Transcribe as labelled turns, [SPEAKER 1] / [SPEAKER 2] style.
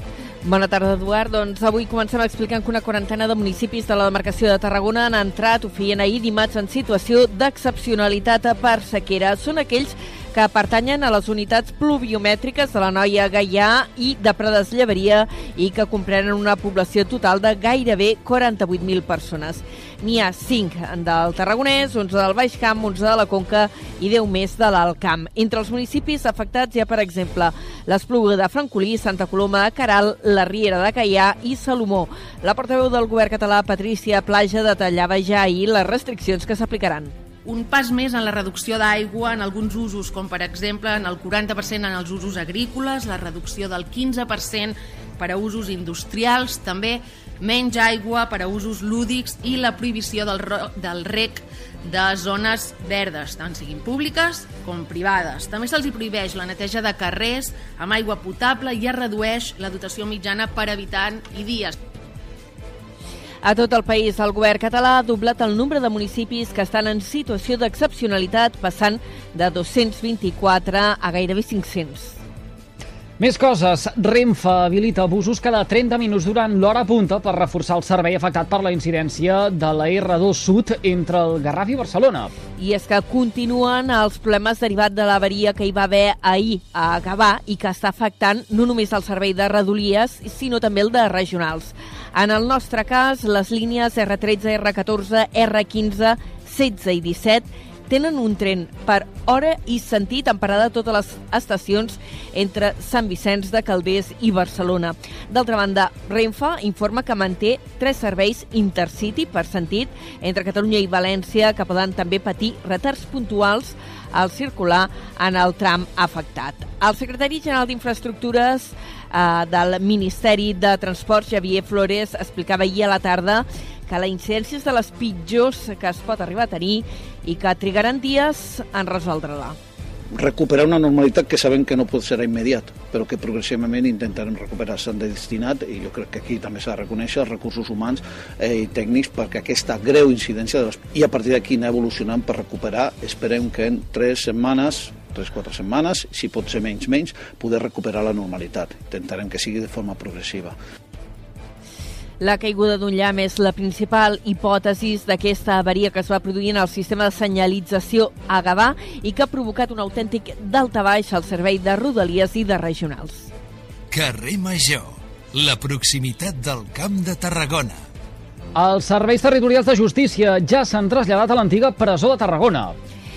[SPEAKER 1] Bona tarda, Eduard. Doncs avui comencem explicant que una quarantena de municipis de la demarcació de Tarragona han entrat, ho feien ahir dimarts, en situació d'excepcionalitat per sequera. Són aquells que pertanyen a les unitats pluviomètriques de la Noia Gaià i de Prades Llevaria i que comprenen una població total de gairebé 48.000 persones. N'hi ha 5 del Tarragonès, 11 del Baix Camp, 11 de la Conca i 10 més de l'Alt Camp. Entre els municipis afectats hi ha, per exemple, l'Espluga de Francolí, Santa Coloma de Caral, la Riera de Caià i Salomó. La portaveu del govern català, Patrícia Plaja, detallava ja ahir les restriccions que s'aplicaran
[SPEAKER 2] un pas més en la reducció d'aigua en alguns usos, com per exemple en el 40% en els usos agrícoles, la reducció del 15% per a usos industrials, també menys aigua per a usos lúdics i la prohibició del, del rec de zones verdes, tant siguin públiques com privades. També se'ls prohibeix la neteja de carrers amb aigua potable i es redueix la dotació mitjana per habitant i dies.
[SPEAKER 1] A tot el país, el govern català ha doblat el nombre de municipis que estan en situació d'excepcionalitat, passant de 224 a gairebé 500.
[SPEAKER 3] Més coses. Renfe habilita abusos cada 30 minuts durant l'hora punta per reforçar el servei afectat per la incidència de la R2 Sud entre el Garraf i Barcelona.
[SPEAKER 1] I és que continuen els problemes derivats de l'avaria que hi va haver ahir a Gavà i que està afectant no només el servei de Redolies, sinó també el de regionals. En el nostre cas, les línies R13, R14, R15, 16 i 17 tenen un tren per hora i sentit en parada a totes les estacions entre Sant Vicenç de Calders i Barcelona. D'altra banda, Renfe informa que manté tres serveis intercity per sentit entre Catalunya i València que poden també patir retards puntuals al circular en el tram afectat. El secretari general d'Infraestructures eh, del Ministeri de Transports, Javier Flores, explicava ahir a la tarda que la incidència és de les pitjors que es pot arribar a tenir i que trigaran dies en resoldre-la
[SPEAKER 4] recuperar una normalitat que sabem que no pot ser immediat, però que progressivament intentarem recuperar. S'han de destinat, i jo crec que aquí també s'ha de reconèixer, els recursos humans eh, i tècnics perquè aquesta greu incidència de les... i a partir d'aquí anar evolucionant per recuperar, esperem que en tres setmanes 3-4 setmanes, si pot ser menys, menys, poder recuperar la normalitat. Intentarem que sigui de forma progressiva.
[SPEAKER 1] La caiguda d'un llamp és la principal hipòtesi d'aquesta avaria que es va produir en el sistema de senyalització a Gavà i que ha provocat un autèntic daltabaix al servei de rodalies i de regionals.
[SPEAKER 5] Carrer Major, la proximitat del Camp de Tarragona.
[SPEAKER 3] Els serveis territorials de justícia ja s'han traslladat a l'antiga presó de Tarragona.